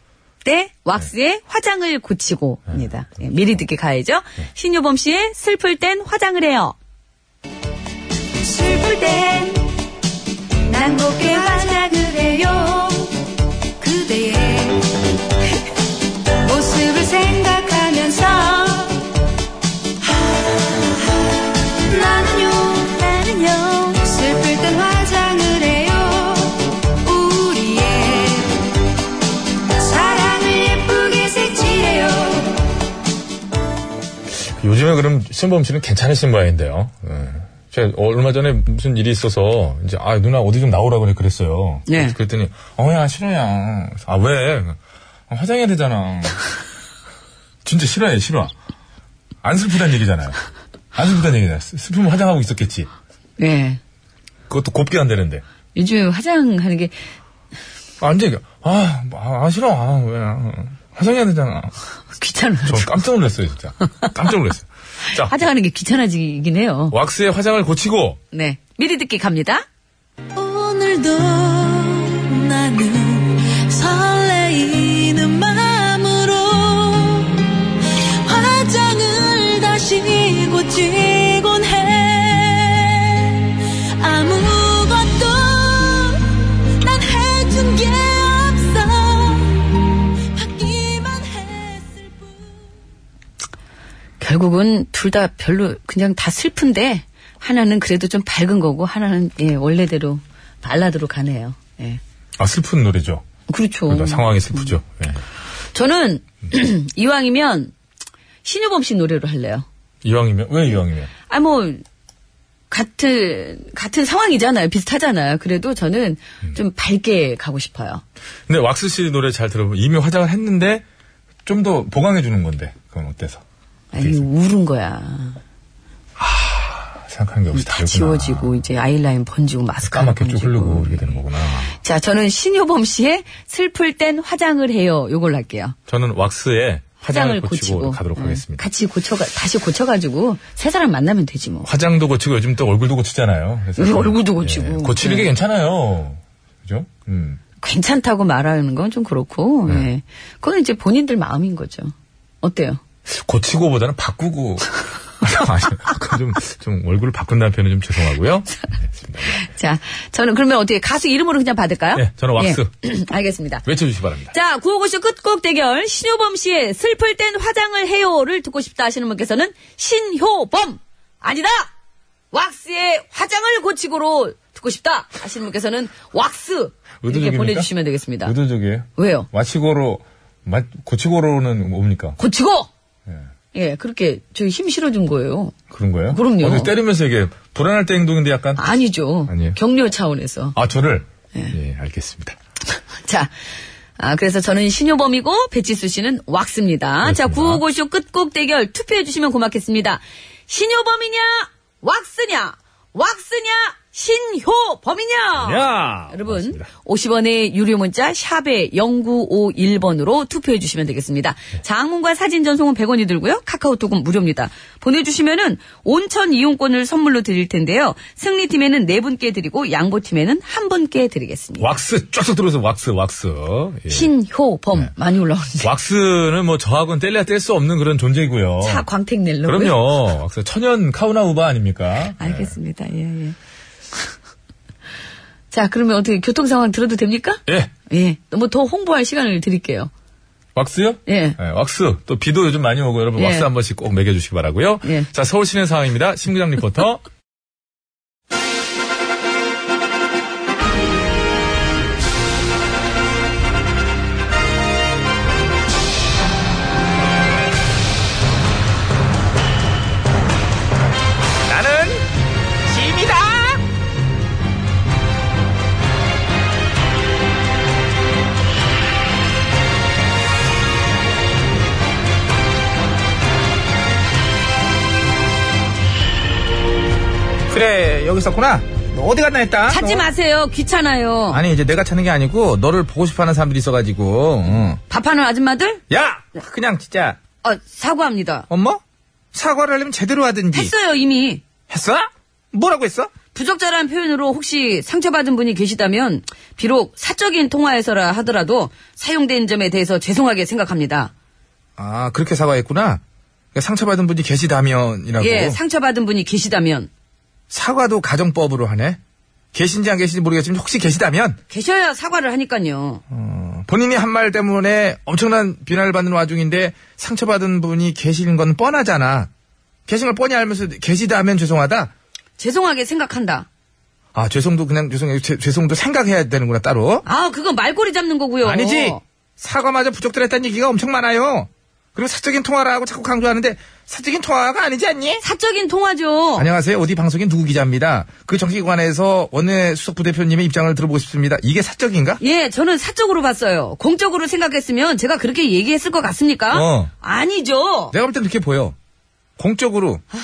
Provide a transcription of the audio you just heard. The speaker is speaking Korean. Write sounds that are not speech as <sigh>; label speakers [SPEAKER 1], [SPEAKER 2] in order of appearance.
[SPEAKER 1] 때 왁스에 화장을 고치고입니다. 예, 미리 듣기 가야죠. 신유범 씨의 슬플 땐 화장을 해요.
[SPEAKER 2] 슬플 땐난 곱게 화장을 해요 그대의 모습을 생각하면서 나는요 나는요 슬플 땐 화장을 해요 우리의 사랑을 예쁘게 색칠해요
[SPEAKER 3] 요즘에 그럼 신범 씨는 괜찮으신 모양인데요. 예. 제가 얼마 전에 무슨 일이 있어서 이제 아 누나 어디 좀 나오라고 그래 그랬어요.
[SPEAKER 1] 네.
[SPEAKER 3] 그래서 그랬더니 어야 싫어야. 아 왜? 아, 화장해야 되잖아. 진짜 싫어해 싫어. 안 슬프단 얘기잖아요. 안 슬프단 얘기잖아. 슬- 슬프면 화장하고 있었겠지.
[SPEAKER 1] 예.
[SPEAKER 3] 그것도 곱게 안 되는데.
[SPEAKER 1] 요즘 화장하는 게
[SPEAKER 3] 완전 아, 아, 아 싫어. 아, 왜? 아, 화장해야 되잖아.
[SPEAKER 1] 귀찮아요.
[SPEAKER 3] 저 깜짝 놀랐어요 진짜. 깜짝 놀랐어요. 자
[SPEAKER 1] 화장하는 게 귀찮아지긴 해요.
[SPEAKER 3] 왁스에 화장을 고치고
[SPEAKER 1] 네. 미리 듣기 갑니다.
[SPEAKER 2] 오늘도 나는 설레이는 마음으로 화장을 다시 고치곤 해 아무것도 난 해준 게 없어 받기만 했을 뿐
[SPEAKER 1] 결국은 둘 다 별로 그냥 다 슬픈데 하나는 그래도 좀 밝은 거고 하나는 예, 원래대로 발라드로 가네요. 예.
[SPEAKER 3] 아 슬픈 노래죠.
[SPEAKER 1] 그렇죠.
[SPEAKER 3] 그러니까 상황이 슬프죠. 예.
[SPEAKER 1] 저는 <clears throat> 이왕이면 신유범 씨 노래로 할래요.
[SPEAKER 3] 이왕이면 왜 이왕이면?
[SPEAKER 1] 아, 뭐, 같은, 같은 상황이잖아요. 비슷하잖아요. 그래도 저는
[SPEAKER 3] 음.
[SPEAKER 1] 좀 밝게 가고 싶어요.
[SPEAKER 3] 근데 왁스 씨 노래 잘 들어보면 이미 화장을 했는데 좀 더 보강해 주는 건데 그건 어때서?
[SPEAKER 1] 아니, 울은 거야.
[SPEAKER 3] 아, 생각하는 게 없이
[SPEAKER 1] 다
[SPEAKER 3] 다르구나.
[SPEAKER 1] 지워지고, 이제 아이라인 번지고, 마스크
[SPEAKER 3] 까맣게 쭉 흐르고 이렇게 되는 거구나.
[SPEAKER 1] 자, 저는 신효범 씨의 슬플 땐 화장을 해요. 요걸 할게요.
[SPEAKER 3] 저는 왁스에 화장을, 고치고, 네. 가도록
[SPEAKER 1] 응.
[SPEAKER 3] 하겠습니다.
[SPEAKER 1] 같이 고쳐가, 다시 고쳐가지고, 세 사람 만나면 되지 뭐.
[SPEAKER 3] 화장도 고치고 요즘 또 얼굴도 고치잖아요. 그래서 좀,
[SPEAKER 1] 요즘 네,
[SPEAKER 3] 예,
[SPEAKER 1] 얼굴도 고치고. 네.
[SPEAKER 3] 고치는 게 괜찮아요. 그죠? 음.
[SPEAKER 1] 괜찮다고 말하는 건 좀 그렇고,
[SPEAKER 3] 네.
[SPEAKER 1] 예. 그건 이제 본인들 마음인 거죠. 어때요?
[SPEAKER 3] 고치고보다는
[SPEAKER 1] <laughs>
[SPEAKER 3] 바꾸고. <laughs> 아니, 좀, 좀 얼굴을 바꾼다는 표현은 좀 죄송하고요. 네, 알겠습니다.
[SPEAKER 1] 자, 저는 그러면 어떻게 가수 이름으로 그냥 받을까요?
[SPEAKER 3] 예, 저는 왁스.
[SPEAKER 1] 예. <clears throat> 알겠습니다.
[SPEAKER 3] 외쳐주시기 바랍니다.
[SPEAKER 1] 자, 구호고쇼 끝곡 대결 신효범 씨의 슬플 땐 화장을 해요를 듣고 싶다 하시는 분께서는 신효범 아니다 왁스의 화장을 고치고로 듣고 싶다 하시는 분께서는 왁스 이렇게
[SPEAKER 3] 의도적입니까?
[SPEAKER 1] 보내주시면 되겠습니다.
[SPEAKER 3] 의도적이에요.
[SPEAKER 1] 왜요?
[SPEAKER 3] 마치고로, 마, 고치고로는 뭡니까?
[SPEAKER 1] 고치고 예 그렇게 저희 힘 실어준 거예요.
[SPEAKER 3] 그런 거예요?
[SPEAKER 1] 그럼요.
[SPEAKER 3] 어, 근데 때리면서 이게 불안할 때 행동인데 약간. 아,
[SPEAKER 1] 아니죠.
[SPEAKER 3] 아니에요.
[SPEAKER 1] 격려 차원에서
[SPEAKER 3] 저를?
[SPEAKER 1] 네.
[SPEAKER 3] 예, 알겠습니다.
[SPEAKER 1] 자. 아, 그래서 저는 신효범이고, 배치수 씨는 왁스입니다. 자,
[SPEAKER 3] 그렇습니다.
[SPEAKER 1] 구호고쇼 끝곡 대결 투표해주시면 고맙겠습니다. 신효범이냐, 왁스냐, 왁스냐, 신효범이냐!
[SPEAKER 3] 야!
[SPEAKER 1] 아, 여러분, 50원의 유료 문자, 샵에 0951번으로 투표해주시면 되겠습니다.
[SPEAKER 3] 네.
[SPEAKER 1] 장문과 사진 전송은 100원이 들고요. 카카오톡은 무료입니다. 보내주시면은 온천 이용권을 선물로 드릴 텐데요. 승리팀에는 4분께 드리고, 양보팀에는 1분께 드리겠습니다.
[SPEAKER 3] 왁스, 쫙쫙 들어서 왁스, 왁스. 예.
[SPEAKER 1] 신효범 많이 올라오는데
[SPEAKER 3] 왁스는 뭐 저하고는 뗄래야 뗄 수 없는 그런 존재고요.
[SPEAKER 1] 차
[SPEAKER 3] 어.
[SPEAKER 1] 광택낼로 <laughs>
[SPEAKER 3] 그럼요. 왁스 천연 카우나우바 아닙니까?
[SPEAKER 1] <laughs> 알겠습니다. 예, 예. 자, 그러면 어떻게 교통 상황 들어도 됩니까?
[SPEAKER 3] 예.
[SPEAKER 1] 예. 뭐 더 홍보할 시간을 드릴게요.
[SPEAKER 3] 왁스요?
[SPEAKER 1] 예.
[SPEAKER 3] 네, 왁스. 또 비도 요즘 많이 오고 여러분
[SPEAKER 1] 예.
[SPEAKER 3] 왁스 한 번씩 꼭 매겨주시기 바라고요.
[SPEAKER 1] 예.
[SPEAKER 3] 자 서울 시내 상황입니다. 심구장
[SPEAKER 1] <laughs>
[SPEAKER 3] 리포터.
[SPEAKER 4] 나는 짐이다. 그래 여기 있었구나. 너 어디 갔나 했다.
[SPEAKER 3] 아,
[SPEAKER 1] 찾지
[SPEAKER 4] 너?
[SPEAKER 1] 마세요. 귀찮아요.
[SPEAKER 4] 아니 이제 내가 찾는 게 아니고 너를 보고 싶어하는 사람들이 있어가지고. 응.
[SPEAKER 1] 밥하는 아줌마들?
[SPEAKER 4] 야 그냥 진짜
[SPEAKER 1] 어, 사과합니다.
[SPEAKER 4] 엄마 사과를 하려면 제대로 하든지.
[SPEAKER 1] 했어요, 이미.
[SPEAKER 4] 했어? 뭐라고 했어?
[SPEAKER 1] 부적절한 표현으로 혹시 상처받은 분이 계시다면 비록 사적인 통화에서라 하더라도 사용된 점에 대해서 죄송하게 생각합니다.
[SPEAKER 4] 아 그렇게 사과했구나. 그러니까 상처받은 분이 계시다면이라고.
[SPEAKER 1] 예, 상처받은 분이 계시다면
[SPEAKER 4] 사과도 가정법으로 하네. 계신지 안 계신지 모르겠지만 혹시 계시다면
[SPEAKER 1] 계셔야 사과를 하니까요.
[SPEAKER 4] 어, 본인이 한 말 때문에 엄청난 비난을 받는 와중인데 상처받은 분이 계시는 건 뻔하잖아. 계신 걸 뻔히 알면서 계시다면 죄송하다.
[SPEAKER 1] 죄송하게 생각한다.
[SPEAKER 4] 아 죄송도 그냥 죄송 죄- 죄송도 생각해야 되는구나 따로.
[SPEAKER 1] 아, 그건 말꼬리 잡는 거고요.
[SPEAKER 4] 아니지.
[SPEAKER 1] 어.
[SPEAKER 4] 사과마저 부적절했다는 얘기가 엄청 많아요. 그리고 사적인 통화라고 자꾸 강조하는데 사적인 통화가 아니지 않니?
[SPEAKER 1] 사적인 통화죠.
[SPEAKER 4] 안녕하세요. 어디 방송인 누구 기자입니다. 그 정치기관에서 원내 수석부 대표님의 입장을 들어보고 싶습니다. 이게 사적인가?
[SPEAKER 1] 예, 저는 사적으로 봤어요. 공적으로 생각했으면 제가 그렇게 얘기했을 것 같습니까?
[SPEAKER 4] 어. 네.
[SPEAKER 1] 아니죠.
[SPEAKER 4] 내가 볼 땐 그렇게 보여. 공적으로